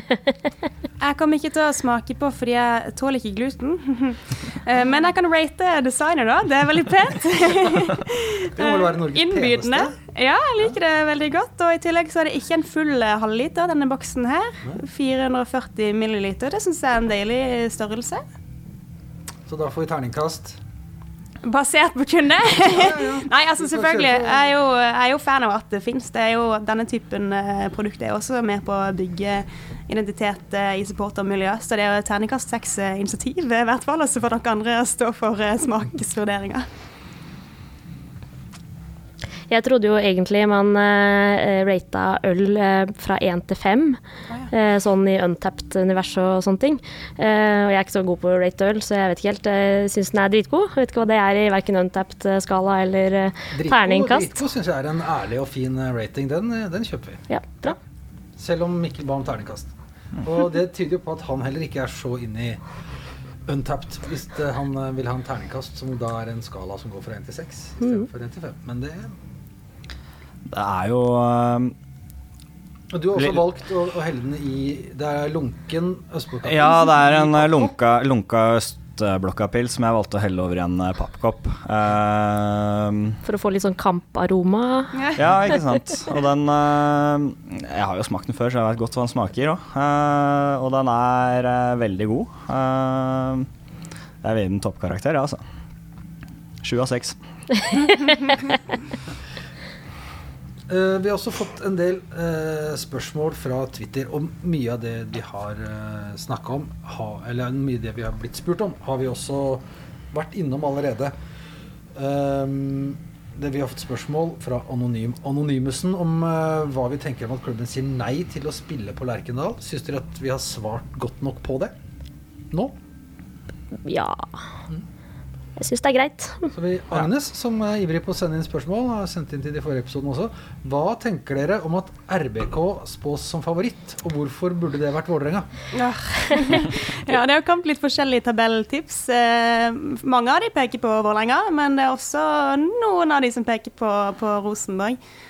Jeg kommer ikke til å smake på fordi jeg tåler ikke gluten. Eh, Men jeg kan rate designer, da. Det er veldig pent. Det må vel være Norges Innbydende. peneste. Ja, jeg liker det veldig godt. Og i tillegg så er det ikke en full eh, halvliter, denne boksen her. 440 milliliter. Det syns jeg er en deilig størrelse. Så da får vi terningkast. Basert på kjønnet? Nei, altså selvfølgelig. Jeg er jo, jeg er jo fan av at det fins. Denne typen eh, produkt er også med på å bygge identitet eh, i supportermiljøet. Så det er jo terningkast seks-initiativ i hvert fall. Og så får dere andre stå for eh, smaksvurderinger. Jeg trodde jo egentlig man uh, rata øl eh, fra én til fem, eh, sånn i untapped-universet og sånne ting. Eh, og jeg er ikke så god på å rate øl, så jeg vet ikke helt. Jeg syns den er dritgod. Jeg vet ikke hva det er i verken untapped-skala eller eh, Dritgod terningkast. Dritgod syns jeg er en ærlig og fin rating. Den, den kjøper vi. Ja, bra. Selv om Mikkel ba om terningkast. Og det tyder jo på at han heller ikke er så inne i untapped. Hvis han vil ha en terningkast som da er en skala som går fra 1 til 6 istedenfor 1 til 5. Men det Det er jo eh, Og du har også valgt å, å helle den i Det er lunken østblokka. Ja, det er en eh, lunka, lunka østblokkapils som jeg valgte å helle over i en eh, pappkopp. Uh, For å få litt sånn kamparoma. ja, ikke sant. Og den uh, Jeg har jo smakt den før, så jeg vet godt hva den smaker Uh, og den er veldig god. Uh, jeg vil gi den toppkarakter, ja, altså. Sju av seks. Eh, vi har også fått en del uh, spørsmål fra Twitter om mye av det vi har uh, snakka om, ha, eller mye av det vi har blitt spurt om, har vi også vært innom allerede. Um, det vi har fått spørsmål fra Anonym, Anonymusen om uh, hva vi tenker om at klubben sier nei til å spille på Lerkendal. Syns dere at vi har svart godt nok på det nå? Ja. Jeg syns det er greit. Så vi, Agnes, som er ivrig på å sende inn spørsmål, har sendt inn til de forrige episodene også. Hva tenker dere om at RBK spås som favoritt, og hvorfor burde det vært Vålerenga? Ja. ja, det har kommet litt forskjellige tabelltips. Eh, mange av de peker på Vålerenga, men det er også noen av de som peker på, på Rosenborg.